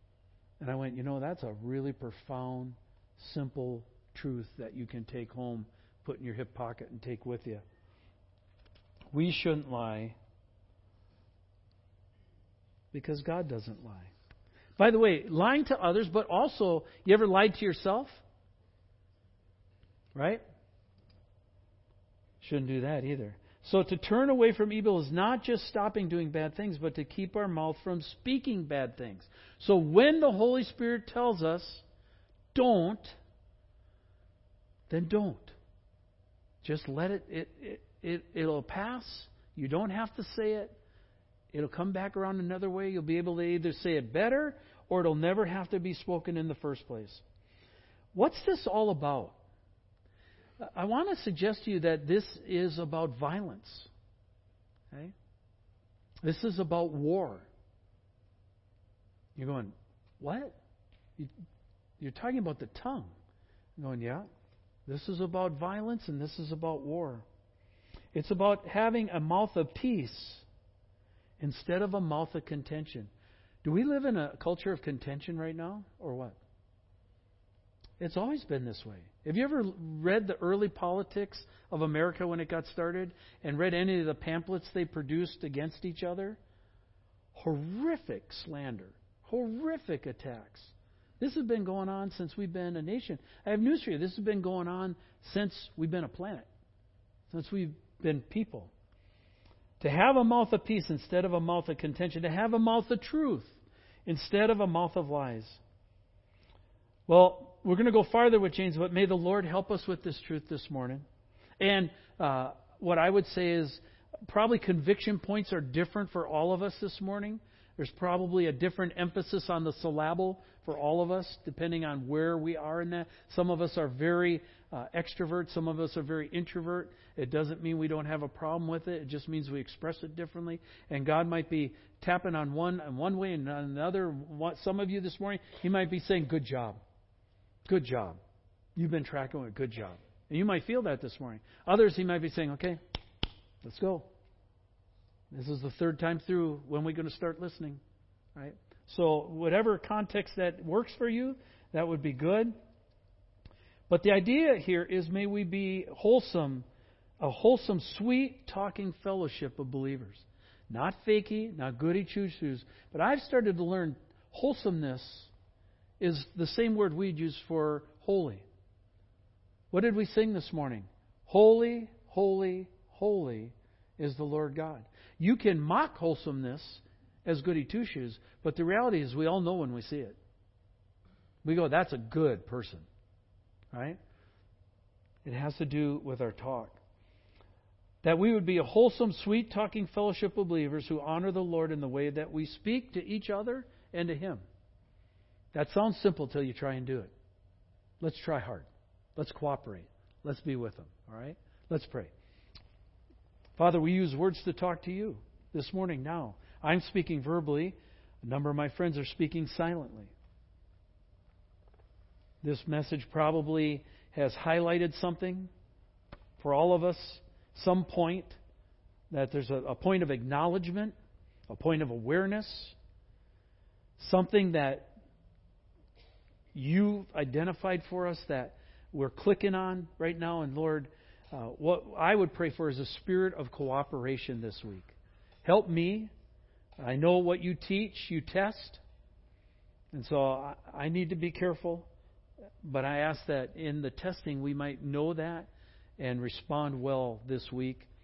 And I went, You know, that's a really profound, simple truth that you can take home, put in your hip pocket, and take with you. We shouldn't lie because God doesn't lie. By the way, lying to others, but also, you ever lied to yourself? Right? Shouldn't do that either. So to turn away from evil is not just stopping doing bad things, but to keep our mouth from speaking bad things. So when the Holy Spirit tells us, don't, then don't. Just let it, it, it, it it'll pass. You don't have to say it. it'll come back around another way. You'll be able to either say it better or it'll never have to be spoken in the first place. What's this all about? I want to suggest to you that this is about violence. Okay? This is about war. You're going, what? You're talking about the tongue. I'm going, yeah. This is about violence and this is about war. It's about having a mouth of peace instead of a mouth of contention. Do we live in a culture of contention right now, or what? It's always been this way. Have you ever read the early politics of America when it got started and read any of the pamphlets they produced against each other? Horrific slander, horrific attacks. This has been going on since we've been a nation. I have news for you. This has been going on since we've been a planet, since we've been people. To have a mouth of peace instead of a mouth of contention. To have a mouth of truth instead of a mouth of lies. Well, we're going to go farther with James, but may the Lord help us with this truth this morning. And uh, what I would say is probably conviction points are different for all of us this morning. There's probably a different emphasis on the syllable for all of us, depending on where we are in that. Some of us are very uh, extrovert, some of us are very introvert. It doesn't mean we don't have a problem with it. It just means we express it differently. And God might be tapping on one one way and another. Some of you this morning, He might be saying, "Good job, good job. You've been tracking it. Good job." And you might feel that this morning. Others, He might be saying, "Okay, let's go." This is the third time through. When are we going to start listening? Right? So, whatever context that works for you, that would be good. But the idea here is may we be wholesome, a wholesome, sweet talking fellowship of believers. Not fakey, not goody two shoes. But I've started to learn wholesomeness is the same word we'd use for holy. What did we sing this morning? Holy, holy, holy is the Lord God. You can mock wholesomeness as goody two shoes, but the reality is we all know when we see it. We go, that's a good person. Right? It has to do with our talk. That we would be a wholesome, sweet talking fellowship of believers who honor the Lord in the way that we speak to each other and to Him. That sounds simple till you try and do it. Let's try hard. Let's cooperate. Let's be with them. All right? Let's pray. Father, we use words to talk to you this morning now. I'm speaking verbally. A number of my friends are speaking silently. This message probably has highlighted something for all of us, some point, that there's a, a point of acknowledgement, a point of awareness, something that you've identified for us that we're clicking on right now. And Lord, uh, what I would pray for is a spirit of cooperation this week. Help me. I know what you teach, you test. And so I, need to be careful. But I ask that in the testing we might know that and respond well this week